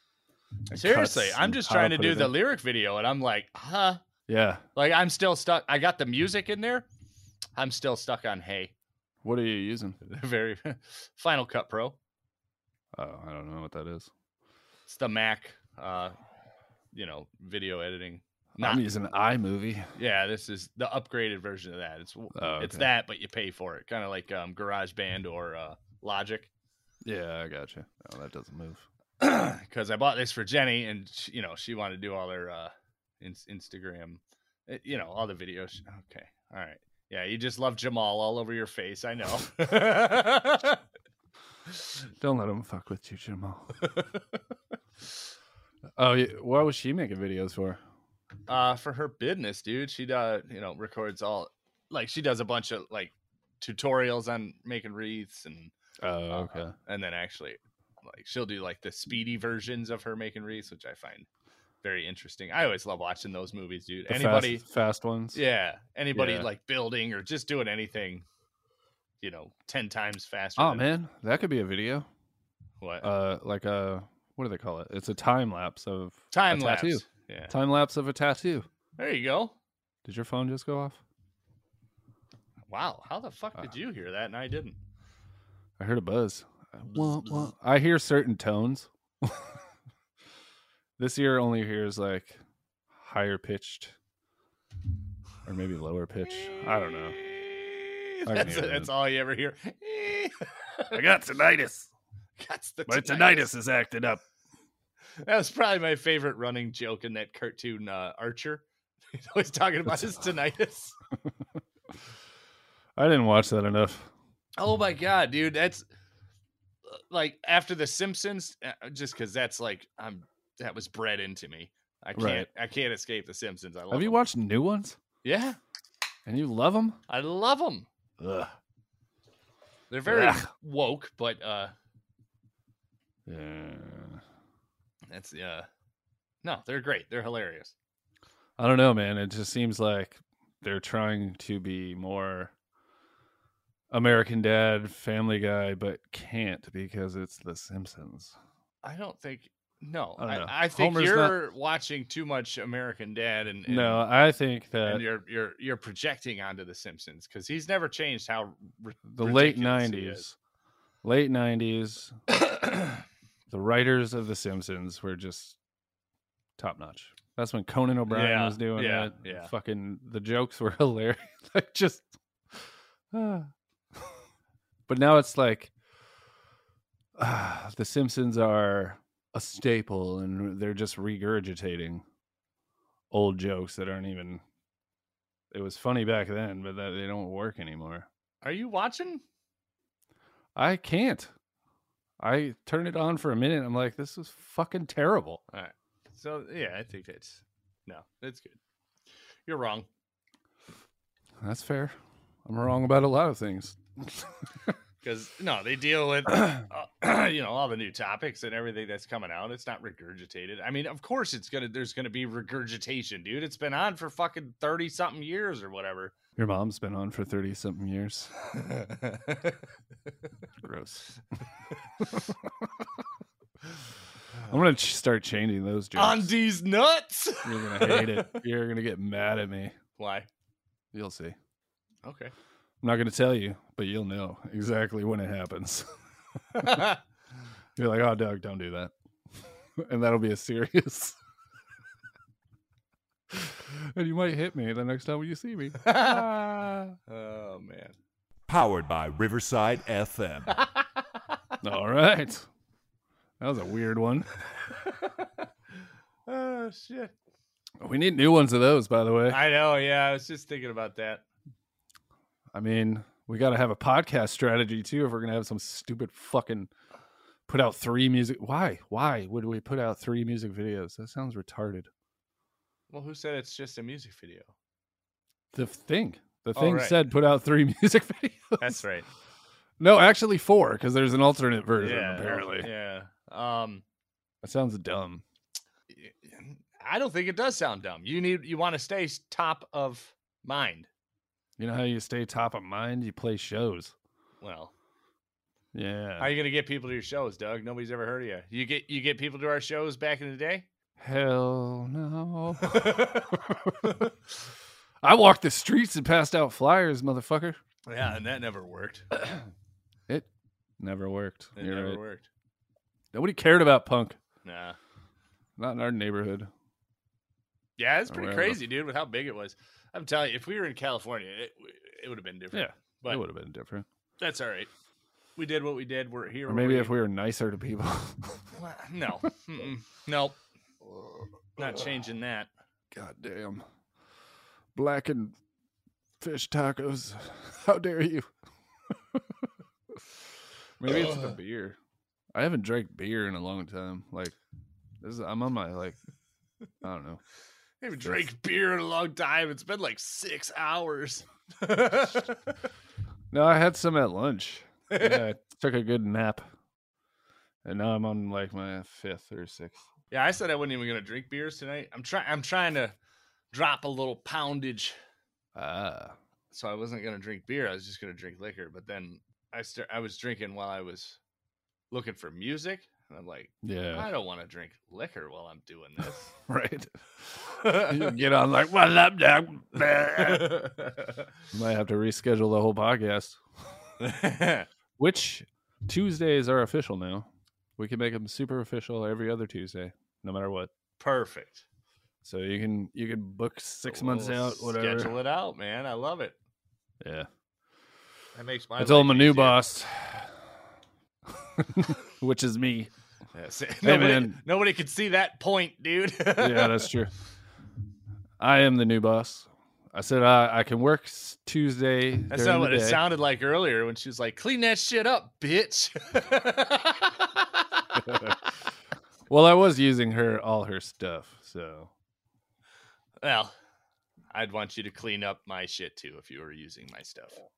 And Seriously, cuts I'm and just how to trying to put it do the in. lyric video, and I'm like, huh? Yeah. Like I'm still stuck. I got the music in there. I'm still stuck on "Hey." What are you using? Very Final Cut Pro. Oh, I don't know what that is. It's the Mac, uh, you know, video editing. I'm Not using iMovie. yeah. This is the upgraded version of that. It's w Oh, it's okay. that, but you pay for it, kind of like um, GarageBand or uh, Logic. Yeah, I got you. Oh, that doesn't move. because I bought this for Jenny, and she, you know she wanted to do all her uh, in- Instagram, eh, you know, all the videos. Okay, all right, yeah, you just love Jamal all over your face. I know. Don't let him fuck with you, Jamal. oh, yeah. what was she making videos for? uh, for her business, dude, she uh, you know records all like she does a bunch of like tutorials on making wreaths and Oh, uh, okay. and then actually like she'll do like the speedy versions of her making wreaths, which I find very interesting. I always love watching those movies, dude. The Anybody. fast, fast ones. Yeah. Anybody Yeah. like building or just doing anything, you know, 10 times faster. Oh than man, that could be a video. What? Uh, like a what do they call it? It's a time lapse of Time a lapse. tattoo. Yeah. Time lapse of a tattoo. There you go. Did your phone just go off? Wow. How the fuck did Uh, you hear that and I didn't? I heard a buzz. Wah, wah. I hear certain tones. this ear only hears like higher pitched or maybe lower pitch. I don't know. can That's, hear that. that's all you ever hear. I got tinnitus. that's the is acting up. That was probably my favorite running joke in that cartoon, uh, Archer. He's always talking about his tinnitus. I didn't watch that enough. Oh my god, dude, that's uh, like after the Simpsons, uh, just because that's like I'm that was bred into me. I can't Right. I can't escape the Simpsons. I love Have you 'em. watched new ones? Yeah, And you love them? I love them. Ugh. They're very Ugh. woke, but uh, Yeah. that's uh, no, they're great. They're hilarious. I don't know, man. It just seems like they're trying to be more American Dad, Family Guy, but can't because it's The Simpsons. I don't think no, I don't know. I, I think Oh, Homer's not- you're watching too much American Dad, and, and No, I think that and you're you're you're projecting onto the Simpsons because he's never changed how r- the late ridiculous he is. nineties, late nineties, the writers of The Simpsons were just top notch. That's when Conan O'Brien Yeah, was doing yeah, it. yeah. Fucking the jokes were hilarious. like just, ah. but now it's like ah, the Simpsons are a staple, and they're just regurgitating old jokes that aren't even. It was funny back then, but that they don't work anymore. Are you watching? I can't. I turn it on for a minute. I'm like, this is fucking terrible. So yeah, I think that's no, that's good. You're wrong. That's fair. I'm wrong about a lot of things. because no, they deal with uh, you know all the new topics and everything that's coming out. It's not regurgitated. I mean, of course, it's gonna. There's gonna be regurgitation, dude. It's been on for fucking thirty something years or whatever. Your mom's been on for 30 something years. Gross. I'm going to ch- start changing those jokes. on these nuts. You're going to hate it. You're going to get mad at me. Why? You'll see. I'm Okay. not going to tell you, but you'll know exactly when it happens. You're like, oh, Doug, don't do that. and that'll be a serious. and you might hit me the next time you see me. Ah. oh man. Powered by Riverside FM. All right. That was a weird one. oh shit. We need new ones of those, by the way. I know. Yeah, I was just thinking about that. I mean, we got to have a podcast strategy too if we're going to have some stupid fucking put out three music. Why? Why would we put out three music videos? That sounds retarded. Well, who said it's just a music video? The thing. The Oh, thing right. said put out three music videos. That's right. No, actually four because there's an alternate version yeah, apparently. Yeah. Um, That sounds dumb. I don't think it does sound dumb. You need you want to stay s- top of mind. You know how you stay top of mind? You play shows. Well, Yeah. how are you gonna get people to your shows, Doug? Nobody's ever heard of you. You get you get people to our shows back in the day. Hell no. I walked the streets and passed out flyers, motherfucker. Yeah, and that never worked. It never worked. It You're never right. worked. Nobody cared about punk. Nah. Not in our neighborhood. Yeah, it's pretty Well- crazy, dude, with how big it was. I'm telling you, if we were in California, it, it would have been different. Yeah, it but would have been different. that's all right. We did what we did. We're here. Or maybe if we were nicer to people. no, Mm-mm. nope, not changing that. God damn. Blackened fish tacos. How dare you? maybe it's the beer. I haven't drank beer in a long time. Like this is I'm on my like I don't know. I haven't drank beer in a long time. It's been like six hours. No, I had some at lunch. Yeah, I took a good nap. And now I'm on like my fifth or sixth. yeah, I said I wasn't even gonna drink beers tonight. I'm trying. I'm trying to drop a little poundage Ah. so I wasn't gonna drink beer. I was just gonna drink liquor. But then I start. I was drinking while I was looking for music, and I'm like, Yeah. I don't want to drink liquor while I'm doing Right. you this. get on like well I'm down. Might have to reschedule the whole podcast. Which Tuesdays are official now. We can make them super official every other Tuesday, no matter what. Perfect. So you can you can book six months We'll out, whatever. Schedule it out, man. I love it. Yeah. That makes my. I, told my life new easier. boss. Which is me. Yeah, see, nobody, man. nobody could see that point, dude. yeah, that's true. I am the new boss. I said I, I can work s- Tuesday. That's during not the what it day. sounded like earlier when she was like, "Clean that shit up, bitch." Well, I was using her all her stuff, so well, I'd want you to clean up my shit too if you were using my stuff.